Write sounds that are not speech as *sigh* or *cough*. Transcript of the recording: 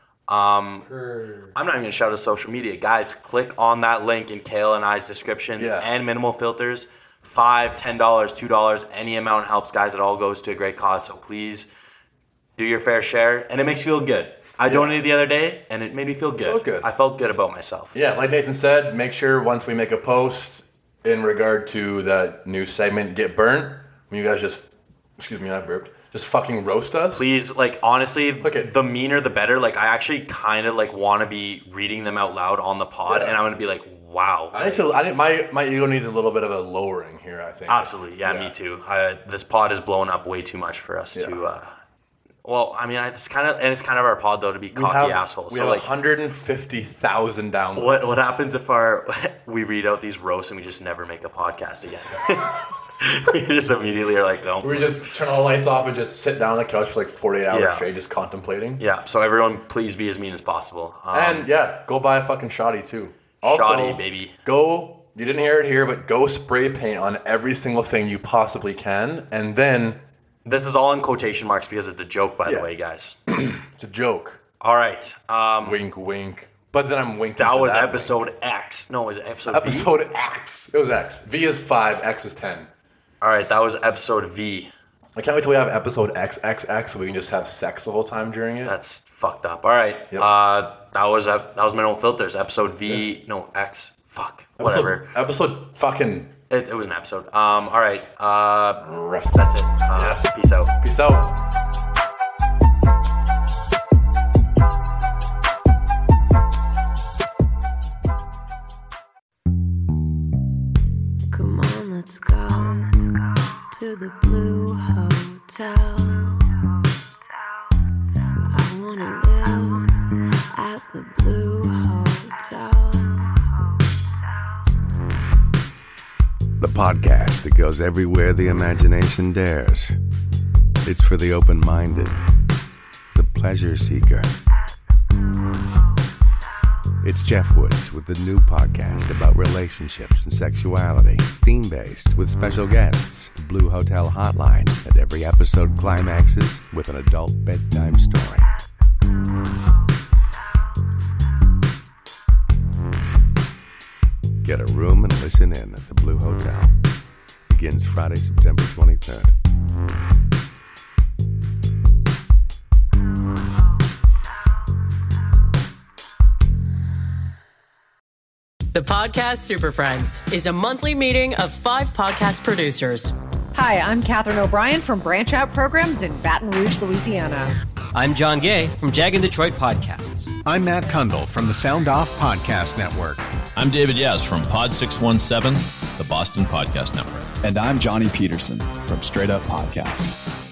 Um, I'm not even gonna shout out social media, guys. Click on that link in Kale and I's descriptions Yeah. and minimal filters. Five, ten dollars, two dollars, any amount helps, guys. It all goes to a great cause, so please do your fair share, and it makes you feel good. I donated the other day, and it made me feel good. Felt good. I felt good about myself. yeah, like Nathan said, make sure once we make a post in regard to that new segment, get burnt. When you guys just, excuse me, I burped. Just fucking roast us. please like honestly it. the meaner the better like i actually kind of like want to be reading them out loud on the pod Yeah. and i'm gonna be like I wow need to. I need, my my ego needs a little bit of a lowering here. I think. absolutely yeah, Yeah. me too I, this pod has blown up way too much for us to Yeah. uh well i mean I, it's kind of and it's kind of our pod though to be We cocky have, assholes We so have like 150,000 downloads. what what happens if our *laughs* we read out these roasts and we just never make a podcast again *laughs* we just immediately are like no We just turn all the lights off and just sit down on the couch for like 48 hours Yeah. straight, just contemplating. yeah so everyone please be as mean as possible um, And yeah, go buy a fucking shoddy too. Also, Shoddy, baby. Go. You didn't hear it here, but go spray paint on every single thing you possibly can, and then this is all in quotation marks because it's a joke by Yeah. the way guys it's a joke. all right um Wink, wink. But then I'm winking. That for was that episode X. No, it was episode, wink. V. episode X. It was X. V is five. X is ten. All right, that was episode V. I can't wait till we have episode XXX so we can just have sex the whole time during it. That's fucked up. All right, Yep. uh, that was uh, that was minimal filters. Episode V. No X. Fuck. Whatever. Episode, episode fucking. It, it was an episode. Um. All right. Uh. Riff. That's it. Uh, Peace out. Peace out. Come on, let's go to the blue hotel. I wanna live at the blue hotel. the podcast that goes everywhere the imagination dares. It's for the open minded, the pleasure seeker. It's Jeff Woods with the new podcast about relationships and sexuality, theme based with special guests. The Blue Hotel Hotline, and every episode climaxes with an adult bedtime story. Get a room and listen in at the Blue Hotel. Begins Friday, September 23rd. The Podcast Super Friends is a monthly meeting of five podcast producers. Hi, I'm Catherine O'Brien from Branch Out Programs in Baton Rouge, Louisiana. I'm John Gay from Jag and Detroit Podcasts. I'm Matt Kundle from the Sound Off Podcast Network. I'm David Yaz from Pod 617, the Boston Podcast Network. And I'm Johnny Peterson from Straight Up Podcasts.